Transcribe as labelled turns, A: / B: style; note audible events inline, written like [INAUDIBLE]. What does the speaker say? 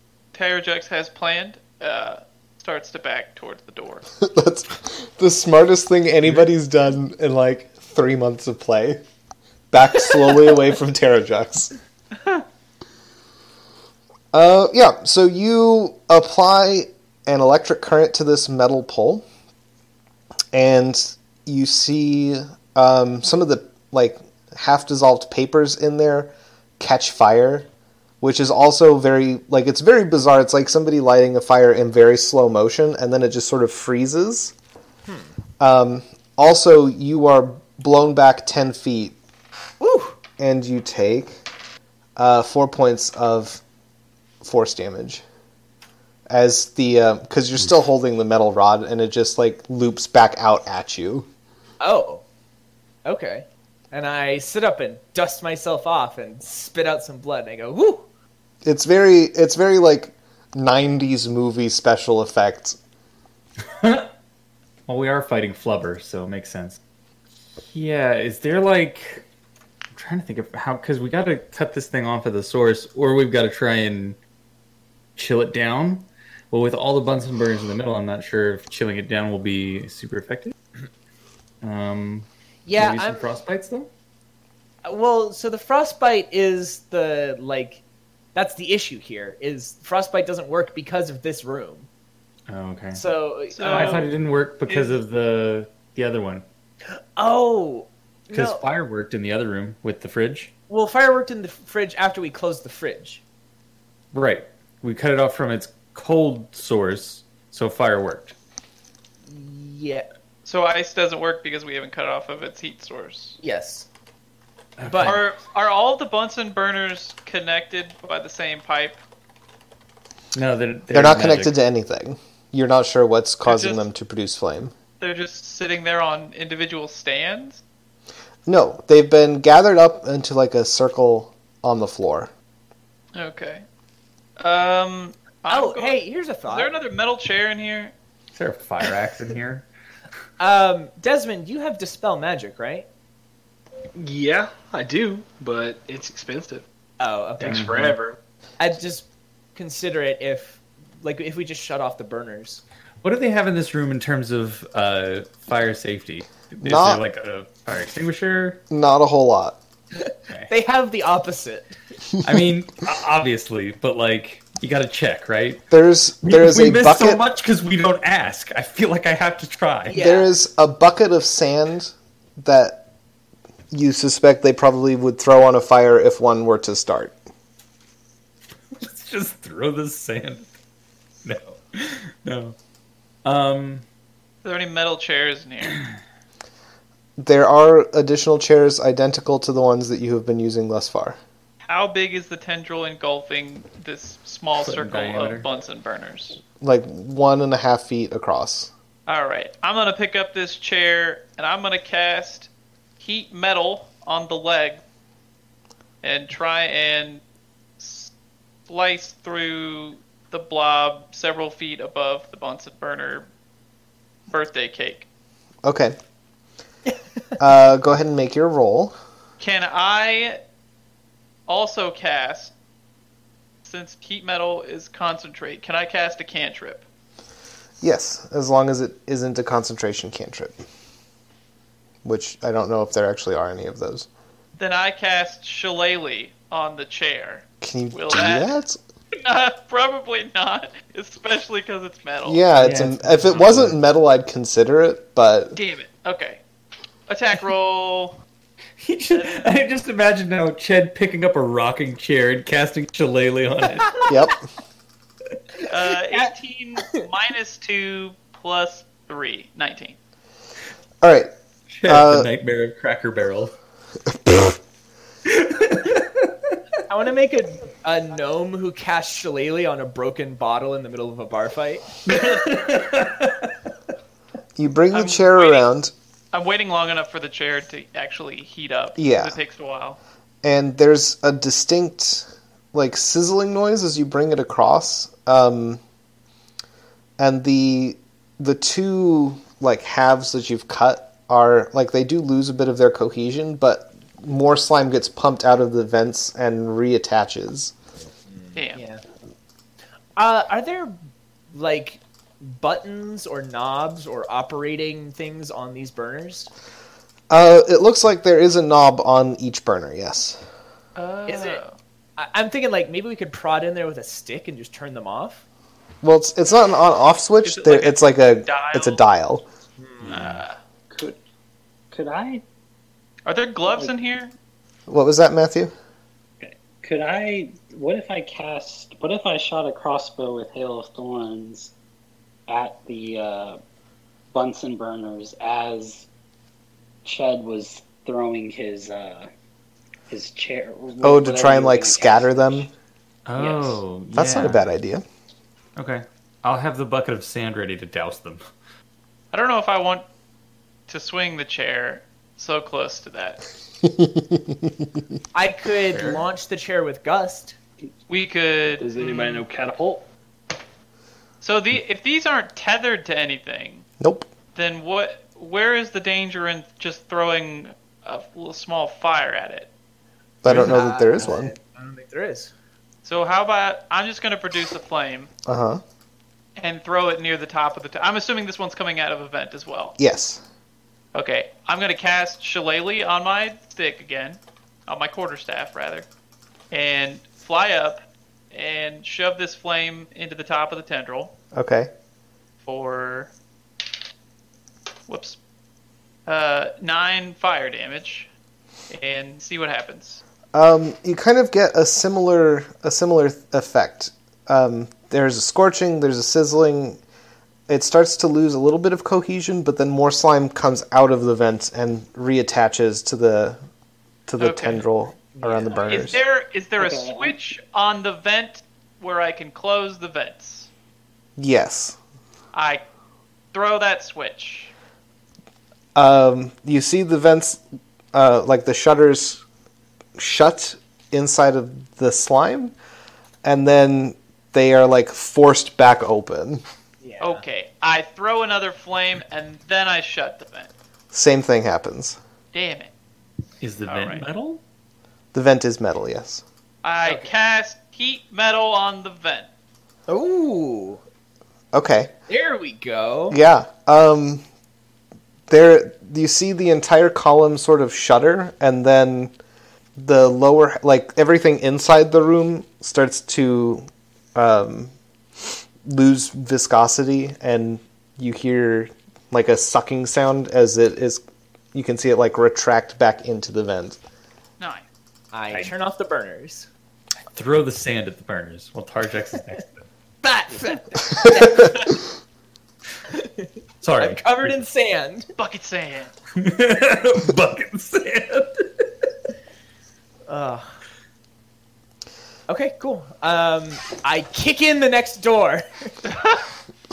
A: Terrajex has planned, uh, starts to back towards the door.
B: [LAUGHS] That's the smartest thing anybody's done in like three months of play. Back slowly away from Terrajux. Uh, yeah, so you apply an electric current to this metal pole, and you see um, some of the like half dissolved papers in there catch fire, which is also very like it's very bizarre. It's like somebody lighting a fire in very slow motion, and then it just sort of freezes. Um, also, you are blown back ten feet,
C: Woo!
B: and you take uh, four points of force damage. As the because you're still holding the metal rod, and it just like loops back out at you.
C: Oh, okay. And I sit up and dust myself off and spit out some blood, and I go, "Woo!"
B: It's very it's very like '90s movie special effects.
D: Well, we are fighting Flubber, so it makes sense. Yeah, is there like. I'm trying to think of how. Because we got to cut this thing off at the source, or we've got to try and chill it down. Well, with all the Bunsen burners in the middle, I'm not sure if chilling it down will be super effective. Um,
C: Yeah,
D: maybe
C: I'm,
D: some frostbites, though?
C: well, so the frostbite is the like, that's the issue here. Is frostbite doesn't work because of this room.
D: Oh, okay. Oh,
C: So,
A: So-
D: I
C: uh,
D: thought it didn't work because of the the other one.
C: oh,
D: Because
C: no.
D: fire worked in the other room with the fridge.
C: well, fire worked in the fridge after we closed the fridge.
D: Right. We cut it off from its cold source, so fire worked.
C: Yeah.
A: So ice doesn't work because we haven't cut off of its heat source.
C: Yes. But
A: Are are all the Bunsen burners connected by the same pipe?
D: No, they're,
B: They're not connected to anything. You're not sure what's causing
A: just-
B: them to produce flame.
A: They're just sitting there on individual stands.
B: No, they've been gathered up into like a circle on the floor.
A: Okay. Um. I'm
C: oh,
A: go-
C: hey, here's a
A: Is
C: thought.
A: there another metal chair in here?
D: Is there a fire axe in here?
C: Um, Desmond, you have dispel magic, right?
E: Yeah, I do, but it's expensive.
C: Oh, okay.
E: Takes forever.
C: I'd just consider it if, like, if we just shut off the burners.
D: What do they have in this room in terms of uh, fire safety? Is
B: Not-
D: there like a fire extinguisher?
B: Not a whole lot.
C: They have the opposite.
D: I mean, o- obviously, but like you got to check, right?
B: There's there is
D: we
B: a
D: miss
B: bucket.
D: so much because we don't ask. I feel like I have to try.
C: Yeah.
B: There is a bucket of sand that you suspect they probably would throw on a fire if one were to start.
D: Let's just throw the sand. No, no. Um, [LAUGHS]
A: Are there any metal chairs in here?
B: There are additional chairs identical to the ones that you have been using thus far.
A: How big is the tendril engulfing this small
D: Foot in
A: circle
D: diameter.
A: of Bunsen burners?
B: Like one and a half feet across.
A: All right, I'm gonna pick up this chair and I'm gonna cast heat metal on the leg and try and slice through the blob several feet above the Bunsen burner birthday cake.
B: Okay. uh, go ahead and make your roll.
A: Can I also cast, since heat metal is concentrate, can I cast a cantrip?
B: Yes, as long as it isn't a concentration cantrip. Which I don't know if there actually are any of those.
A: Then I cast Shillelagh on the chair.
B: Can you
A: Will
B: do
A: that-
B: that?
A: Nah, [LAUGHS] probably not, especially because Oh, it's metal.
B: Yeah, it's
D: Yeah,
B: a,
D: it's
B: if it
D: not
B: wasn't metal, I'd consider it, but
A: Damn it. Okay. Attack roll.
D: He just, I just imagine now Ched picking up a rocking chair and casting shillelagh on
B: [LAUGHS]
D: it.
B: yep.
A: Uh, 18 minus 2 plus 3. 19.
B: All right.
D: Ched,
B: Uh,
D: the nightmare of Cracker Barrel.
C: [LAUGHS] I want to make a, a gnome who casts shillelagh on a broken bottle in the middle of a bar fight.
B: You bring the
A: I'm
B: chair
A: waiting.
B: around,
A: I'm waiting long enough for the chair to actually heat up. 'cause
B: Yeah.
A: It takes a while.
B: and there's a distinct, like, sizzling noise as you bring it across. Um, and the the two like halves that you've cut are like they do lose a bit of their cohesion, but more slime gets pumped out of the vents and reattaches.
A: Damn.
C: Yeah. Uh, are there like buttons or knobs or operating things on these burners?
B: Uh, it looks like there is a knob on each burner. Yes.
A: Oh.
C: Is it- I- I'm thinking like maybe we could prod in there with a stick and just turn them off.
B: Well, it's it's not an on-off switch.
A: Is it
B: there,
A: like a
B: it's like a
A: dial? Uh,
B: it's a dial.
F: Could, could I
A: Are there gloves in here?
B: What was that, Matthew?
F: Could I? What if I cast? What if I shot a crossbow with hail of thorns at the uh, Bunsen burners as Ched was throwing his uh, his chair?
B: Oh, to
F: whatever
B: try
F: you
B: and
F: were
B: like
F: gonna
B: scatter
F: cast.
B: them.
D: Oh,
B: That's not a
D: yeah.
B: bad idea.
D: Okay, I'll have the bucket of sand ready to douse them.
A: I don't know if I want to swing the chair so close to that.
C: I could
D: Fair.
C: launch the chair with gust.
A: We could.
E: Does anybody know catapult?
A: So the if these aren't tethered to anything,
B: Nope.
A: then what? Where is the danger in just throwing a little small fire at it?
B: I don't know that there is one.
C: I don't think there is.
A: So how about I'm just going to produce a flame
B: Uh huh.
A: and throw it near the top of the. T- I'm assuming this one's coming out of a vent as well.
B: Yes.
A: Okay, I'm going to cast Shillelagh on my stick again, on my quarterstaff rather, and fly up and shove this flame into the top of the tendril.
B: Okay.
A: for whoops uh, nine fire damage and see what happens.
B: um, you kind of get a similar a similar th- effect. Um, there's a scorching, there's a sizzling. It starts to lose a little bit of cohesion, but then more slime comes out of the vents and reattaches to the to the
A: Okay.
B: tendril around the
A: Is
B: burners.
A: there is there
F: Okay.
A: a switch on the vent where I can close the vents?
B: Yes.
A: I throw that switch.
B: Um, you see the vents, uh, like the shutters, shut inside of the slime, and then they are like forced back open.
F: Yeah.
A: Okay, I throw another flame and then I shut the vent.
B: Same thing happens.
A: Damn it!
D: Is the
A: All
D: vent
A: right.
D: metal?
B: The vent is metal, yes.
A: I
C: Okay.
A: cast heat metal on the vent.
C: Ooh,
B: Okay.
C: there we go.
B: Yeah. Um, there, you see the entire column sort of shudder, and then the lower, like everything inside the room, starts to um, lose viscosity, and you hear like a sucking sound as it is. You can see it like retract back into the vent.
A: Nine.
C: I turn off the burners.
D: Throw the sand at the burners while Tarjax is next to
B: [LAUGHS]
D: them.
C: Bat,
D: Sorry.
C: I'm covered in sand.
A: Bucket sand.
D: [LAUGHS] bucket sand.
C: Ugh. [LAUGHS] Okay, cool. Um, I kick in the next door. [LAUGHS]